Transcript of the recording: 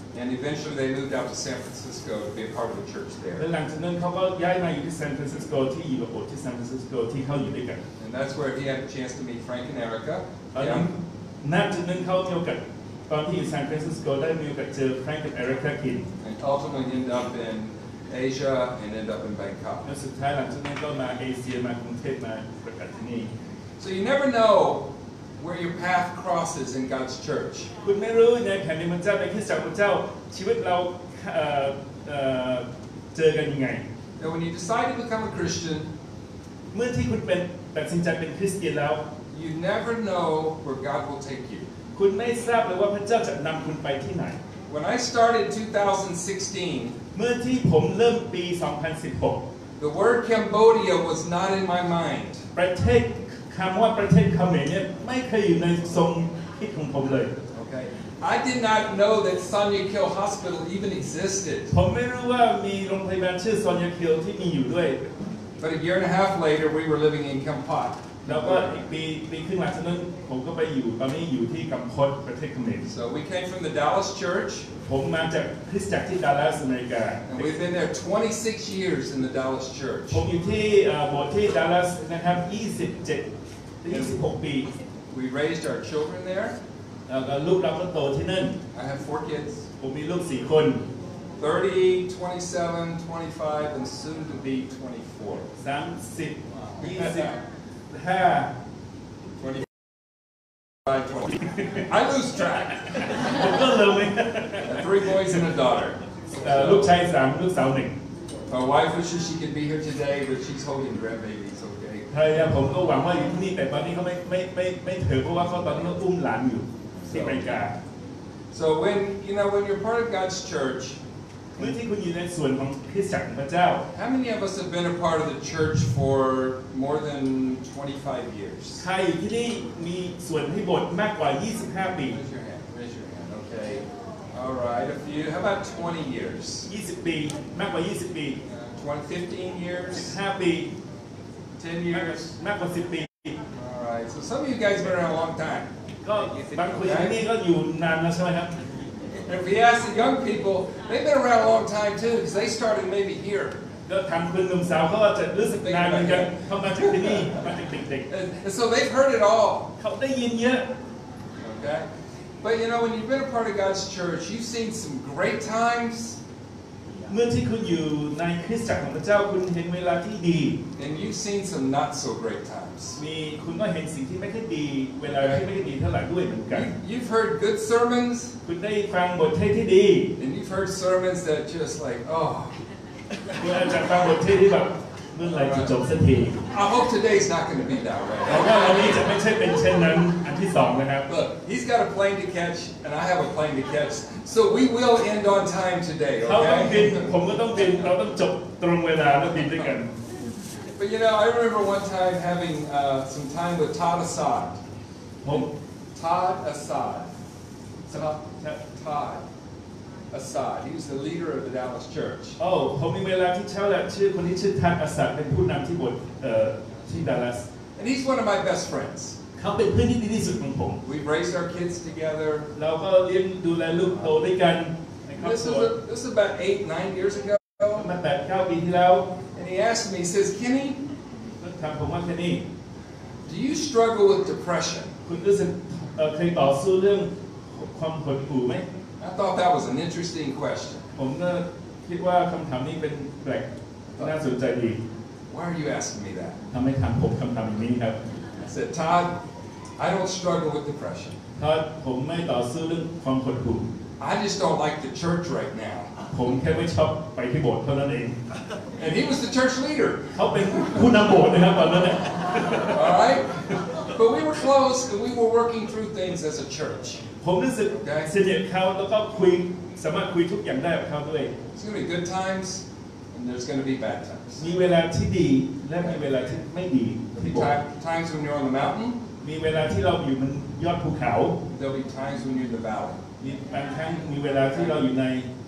And eventually they moved out to San Francisco to be a part of the church there. และหลังจากนั้นเขาก็ย้ายมาอยู่ที่ซานฟรานซิสโกที่อยู่กับโบสถ์ที่ซานฟรานซิสโกที่เขาอยู่ด้วยกัน And that's where he had a chance to meet Frank and Erica. นั่นจุดนั้นเขามีโอกาสตอนที่อยู่ซานฟรานซิสโกได้มีโอกาสเจอแฟรงก์กับเอริกาคิน And ultimately end up in Asia and end up in Bangkok. แล้วสุดท้ายหลังจากนั้นก็มาเอเชียมากรุงเทพมาประกาศที่นี่ So you never know where your path crosses in God's church. That when you decide to become a Christian เมื่อที่คุณเป็นตัดสินใจเป็นคริสเตียนแล้ว You never know where God will take you. When I started 2016เมื่อที่ผมเริ่มปี 2016 The word Cambodia was not in my mind. คำว่าประเทศเขมรเนี่ยไม่เคยอยู่ในทรงคิดของผมเลย Okay. I did not know that Sonia Kill Hospital even existed. ผมไม่รู้ว่ามีโรงพยาบาลชื่อซอนยาเคียวที่มีอยู่ด้วย But a year and a half later, we were living in Kampot. แล้วก็อีกปีปีครึ่งหลังจากนั้นผมก็ไปอยู่ตอนนี้อยู่ที่กัมพตประเทศเขมร So we came from the Dallas church, ผมมาจากคริสตจักรที่ดัลลัสอเมริกา and we've been there 26 years in the Dallas church. ผมอยู่ที่เอ่อโบสถ์ที่ดัลลัสนะครับ27 We raised our children there. I have four kids. 30, 27, 25, and soon to be 24. I lose track. Three boys and a daughter. My wife wishes she could be here today, but she's holding grandbaby. ภรรยาผมก็หวังว่าอยู่ที่นี่แต่ตอนนี้เขาไม่ไม่ไม่ไม่ถึงเพราะว่าเขาตอนนี้เขาอุ้มหลานอยู่ที่อเมริกา so when you know when you're part of God's church เมื่อที่คุณอยู่ในส่วนของคริสตจักรพระเจ้า How many of us have been a part of the church for more than 25 years? ใครอยู่ที่นี่มีส่วนที่โบสถ์มากกว่า 25 ปี Raise your hand Raise your hand Okay. All right a few How about 20 years? 20 ปีมากกว่า 20 15 years? 15 10 years. มากกว่า 10 ปี Alright, so some of you guys been around a long time. ก็บางคนที่นี่ก็อยู่นานแล้วใช่ไหมครับ If we ask the young people, they've been around a long time too, because they started maybe here. And so they've heard it all. Okay? But you know, when you've been a part of God's church, you've seen some great times. เมื่อที่คุณอยู่ในคริสตจักรของพระเจ้าคุณเห็นเวลาที่ดี and you've seen some not so great times มีคุณก็เห็นสิ่งที่ไม่ค่อยดีเวลาที่ไม่ได้ดีเท่าไหร่ด้วยเหมือนกัน you've heard good sermons คุณได้ฟังบทเทศที่ดี and you've heard sermons that just like oh คุณอาจจะฟังบทเทศที่แบบเมื่อไหร่จะจบสักที I hope today's not going to be that way แต่ว่าวันนี้จะไม่ใช่เป็นเช่นนั้น ที่สองนะครับ Look, he's got a plane to catch, and I have a plane to catch. So we will end on time today, okay? But you know, I remember one time having uh, some time with Todd Assad. Todd Assad. Todd, Todd Assad. He was the leader of the Dallas church. โอ้ผมมีเวลาที่เช่าและชื่อคนนี้ชื่อทัดอัสสัดเป็นผู้นำที่โบทที่ดัลลัส And he's one of my best friends. เขาเป็นเพื่อนที่ดีที่สุดของผม We raised our kids together. เราก็เลี้ยงดูแลลูกโตด้วยกันในครอบ This is ว a, this is about eight nine years ago. เมื่อแปดเก้าปีที่แล้ว and he asked me he says Kenny ก็ถามผมว่าแค่นี้ do you struggle with depression? คุณรู้สึกเอ่อเคยต่อสู้เรื่องความหดหู่ไหม? I thought that was an interesting question. ผมก็คิดว่าคำถามนี้เป็นแปลกน่าสนใจดี why are you asking me that? I said Todd I don't struggle with depression. I just don't like the church right now. And he was the church leader. All right. But we were close and we were working through things as a church. ผมรู้สึกสนิทเขาแล้วก็คุยสามารถคุยทุกอย่างได้กับเขาด้วย It's gonna be good times and there's gonna be bad times. มีเวลาที่ดีและมีเวลาที่ไม่ดี Times when you're on the mountain. มีเวลาที่เราอยู่บนยอดภูเขา There'll be times when you're in the valley. มีบางครั้งมีเวลาที่เราอยู่ใน